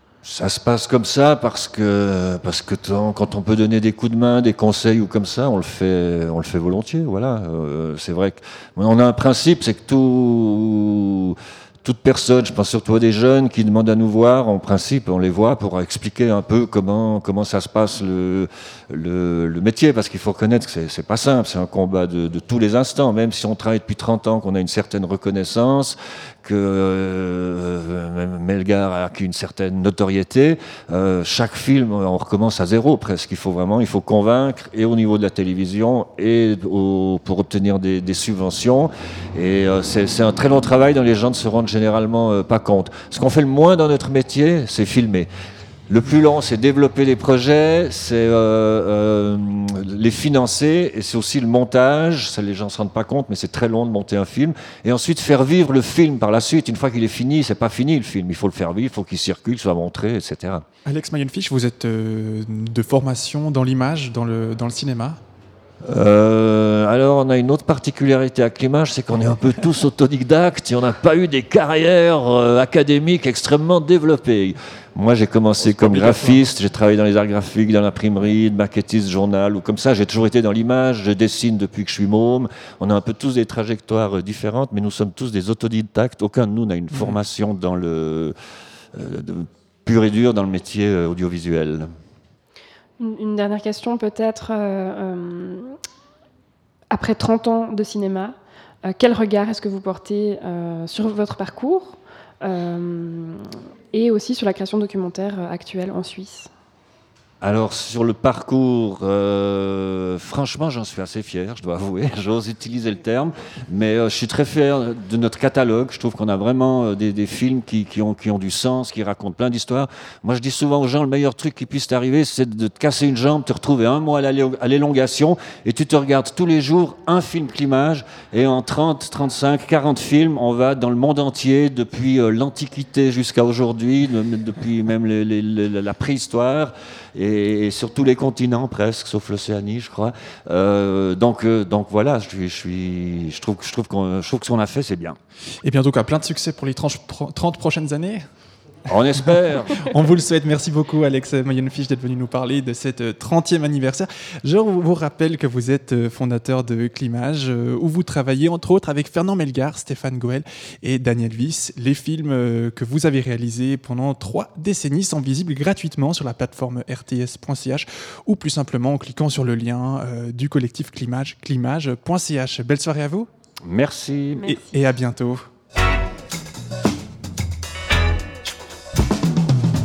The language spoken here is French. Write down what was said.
Ça se passe comme ça parce que, parce que quand on peut donner des coups de main, des conseils ou comme ça, on le fait, on le fait volontiers. Voilà. Euh, c'est vrai qu'on a un principe, c'est que tout, toute personne, je pense surtout à des jeunes qui demandent à nous voir, en principe, on les voit pour expliquer un peu comment, comment ça se passe le, le, métier, parce qu'il faut reconnaître que c'est- pas simple, c'est un combat de, de tous les instants, même si on travaille depuis 30 ans, qu'on a une certaine reconnaissance, que euh, Melgar a acquis une certaine notoriété, euh, chaque film, on recommence à zéro presque. Il faut vraiment, il faut convaincre, et au niveau de la télévision, et pour obtenir des, subventions. Et euh, c'est un très long travail dont les gens ne se rendent généralement euh, pas compte. Ce qu'on fait le moins dans notre métier, c'est filmer. Le plus long, c'est développer les projets, c'est euh, euh, les financer, et c'est aussi le montage. Les gens ne se rendent pas compte, mais c'est très long de monter un film. Et ensuite, faire vivre le film par la suite. Une fois qu'il est fini, c'est pas fini le film. Il faut le faire vivre, il faut qu'il circule, soit montré, etc. Alex Mayenfish, vous êtes de formation dans l'image, dans le cinéma? Euh, alors, on a une autre particularité à Climage, c'est qu'on est un peu tous autodidactes et on n'a pas eu des carrières euh, académiques extrêmement développées. Moi, j'ai commencé comme graphiste, j'ai travaillé dans les arts graphiques, dans l'imprimerie, de maquettiste, journal ou comme ça. J'ai toujours été dans l'image, je dessine depuis que je suis môme. On a un peu tous des trajectoires euh, différentes, mais nous sommes tous des autodidactes. Aucun de nous n'a une formation dans le euh, de- pur et dur dans le métier audiovisuel. Une, dernière question peut-être. euh, euh, après 30 ans de cinéma, euh, quel regard est-ce que vous portez sur votre parcours et aussi sur la création documentaire actuelle en Suisse? Alors sur le parcours, euh, franchement j'en suis assez fier, je dois avouer, j'ose utiliser le terme, mais euh, je suis très fier de notre catalogue, je trouve qu'on a vraiment euh, des, films qui, ont, du sens, qui racontent plein d'histoires. Moi je dis souvent aux gens, le meilleur truc qui puisse t'arriver, c'est de te casser une jambe, te retrouver un mois à l'élong- à l'élongation, et tu te regardes tous les jours un film climage, et en 30, 35, 40 films, on va dans le monde entier, depuis l'Antiquité jusqu'à aujourd'hui, de- depuis même la préhistoire, et sur tous les continents presque, sauf l'Océanie, je crois. Euh, donc, euh, donc voilà, je, trouve, que- ce qu'on a fait, c'est bien. Et bien, en tout cas, plein de succès pour les 30, 30 prochaines années. On espère. On vous le souhaite. Merci beaucoup, Alex Mayenfish, d'être venu nous parler de cette euh, 30e anniversaire. Je vous rappelle que vous êtes euh, fondateur de Climage, euh, où vous travaillez entre autres avec Fernand Melgar, Stéphane Goël et Daniel Wyss. Les films euh, que vous avez réalisés pendant trois décennies sont visibles gratuitement sur la plateforme rts.ch ou plus simplement en cliquant sur le lien euh, du collectif Climage, climage.ch. Belle soirée à vous. Merci. Et, et à bientôt.